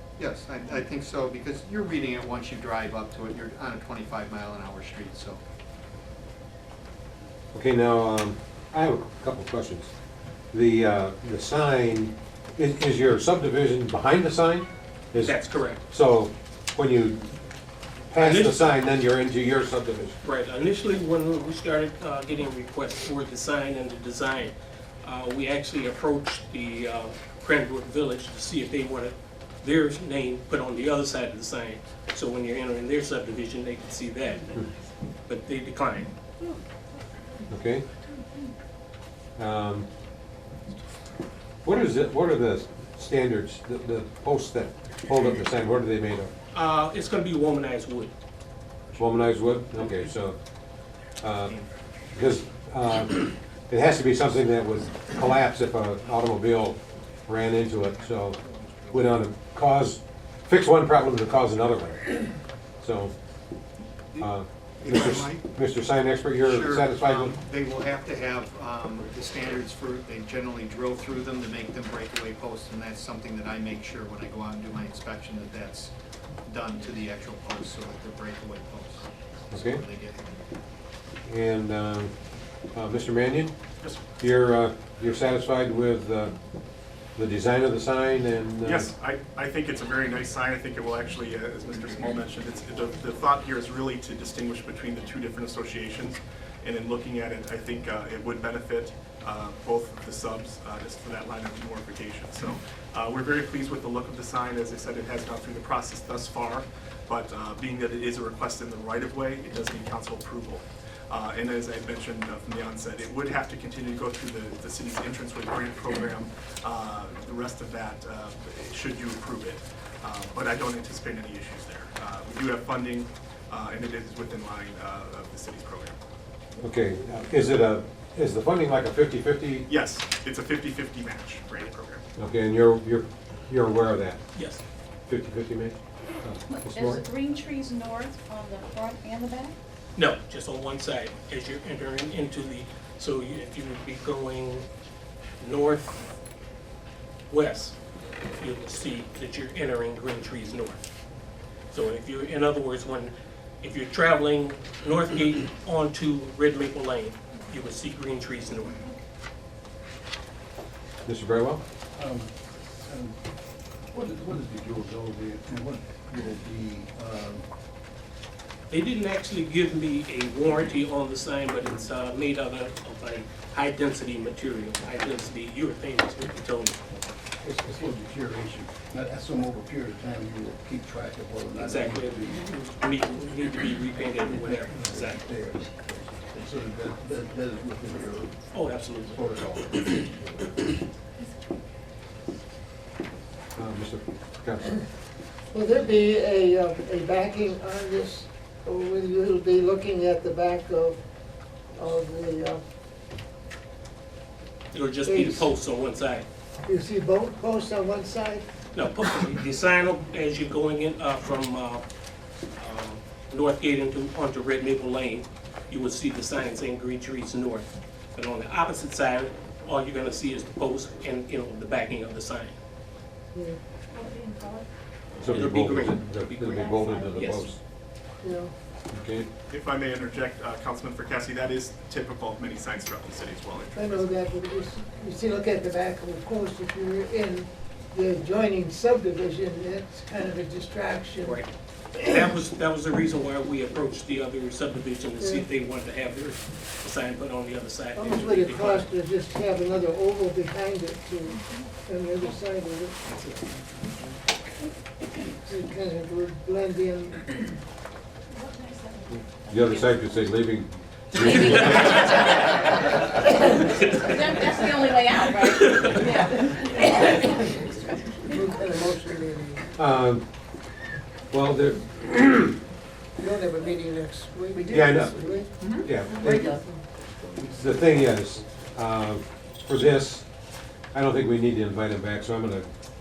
Yes, I, I think so, because you're reading it once you drive up to it, you're on a twenty-five mile an hour street, so. Okay, now, um, I have a couple questions. The, uh, the sign, is, is your subdivision behind the sign? Is- correct. So when you pass the Initially- sign, then you're into your subdivision? Right, initially, when we started uh, getting requests for the sign and the design, uh, we actually approached the uh, Cranbrook Village to see if they wanted their name put on the other side of the sign, so when you're entering their subdivision, they can see that, but they declined. Okay. Um, What is it, what are the standards, the, the posts that hold up the sign, what are they made of? Uh, It's gonna be womanized wood. Womanized wood? Okay, so, uh, because uh, it has to be something that would collapse if an automobile ran into it, so would on cause, fix one problem to cause another one. So, uh, If I Mr. might? Mr. Sign Expert, you're Sure, satisfied um, with? They will have to have, um, the standards for, they generally drill through them to make them breakaway posts, and that's something that I make sure when I go out and do my inspection, that that's done to the actual posts, so that they're breakaway posts. So Okay. when they get them. And um, uh, Mr. Mannion, Yes, you're, uh, you're satisfied with uh, the design of the sign and? uh, Yes, I, I think it's a very nice sign. I think it will actually, uh, as Mr. Small mentioned, it's, the, the thought here is really to distinguish between the two different associations. And in looking at it, I think uh, it would benefit uh, both of the subs uh, just for that line of mortification. So uh, we're very pleased with the look of the sign. As I said, it has gone through the process thus far. But uh, being that it is a request in the right of way, it does need council approval. Uh, And as I had mentioned uh, from the onset, it would have to continue to go through the, the city's entranceway grant program. Uh, The rest of that, uh, should you approve it. Uh, But I don't anticipate any issues there. Uh, We do have funding, uh, and it is within line uh, of the city's program. Okay, uh, is it a, is the funding like a 50/50? Yes, it's a 50-50 match grant program. Okay, and you're, you're, you're aware of that? Yes. Fifty-fifty, maybe? Uh, Ms. There's Moore? the green trees north on the front and the back? No, just on one side, as you're entering into the, so you- if you would be going northwest, you will see that you're entering Green Trees North. So if you're, in other words, when, if you're traveling North Gate onto Red Maple Lane, you will see Green Trees North. Mr. Brightwell? Um, um, What is, what is the durability and what will be, um, They didn't actually give me a warranty on the sign, but it's uh, made of a, of a high-density material, high-density urethane, is what they told me. it's, it's a little deterioration. I I assume over a period of time you will keep track of whether or not. Exactly, it will be need, need to be repainted or whatever, exactly. there. So that, that, that is within your Oh, absolutely. protocol. Uh, Mr. Cox? Will there be a, uh, a backing on this, or will you be looking at the back of, of the, uh, It'll just be the posts on one side. you see both posts on one side? No, po- the sign up as you're going in, uh, from, uh, um, North Gate into, onto Red Maple Lane, you will see the sign saying Green Trees North. But on the opposite side, all you're gonna see is the post and, you know, the backing of the sign. Will it be in color? So It'll be bolted green. to- It'll be It'll be green. bolted to the Yes. post. You know, Okay, If I may interject, uh, Councilman Fracassi, that is typical of many signs throughout the city as well. I know that, but you, s- you see, look at the back, of course, if you're in the adjoining subdivision, it's kind of a distraction. Right. That was, that was the reason why we approached the other subdivision to see if they wanted to have their sign put on the other side. How much would it cost to just have another oval behind it to, on the other side of it? To kind of would blend in. What makes that? the other side could say leaving, That- That's the only way out, right? Yeah. What kind of motion do you need? um, well, there, We don't have a meeting next week. We do. Yeah, I know. We yeah. Mm-hmm. The thing is, um, for this, I don't think we need to invite him back, so I'm gonna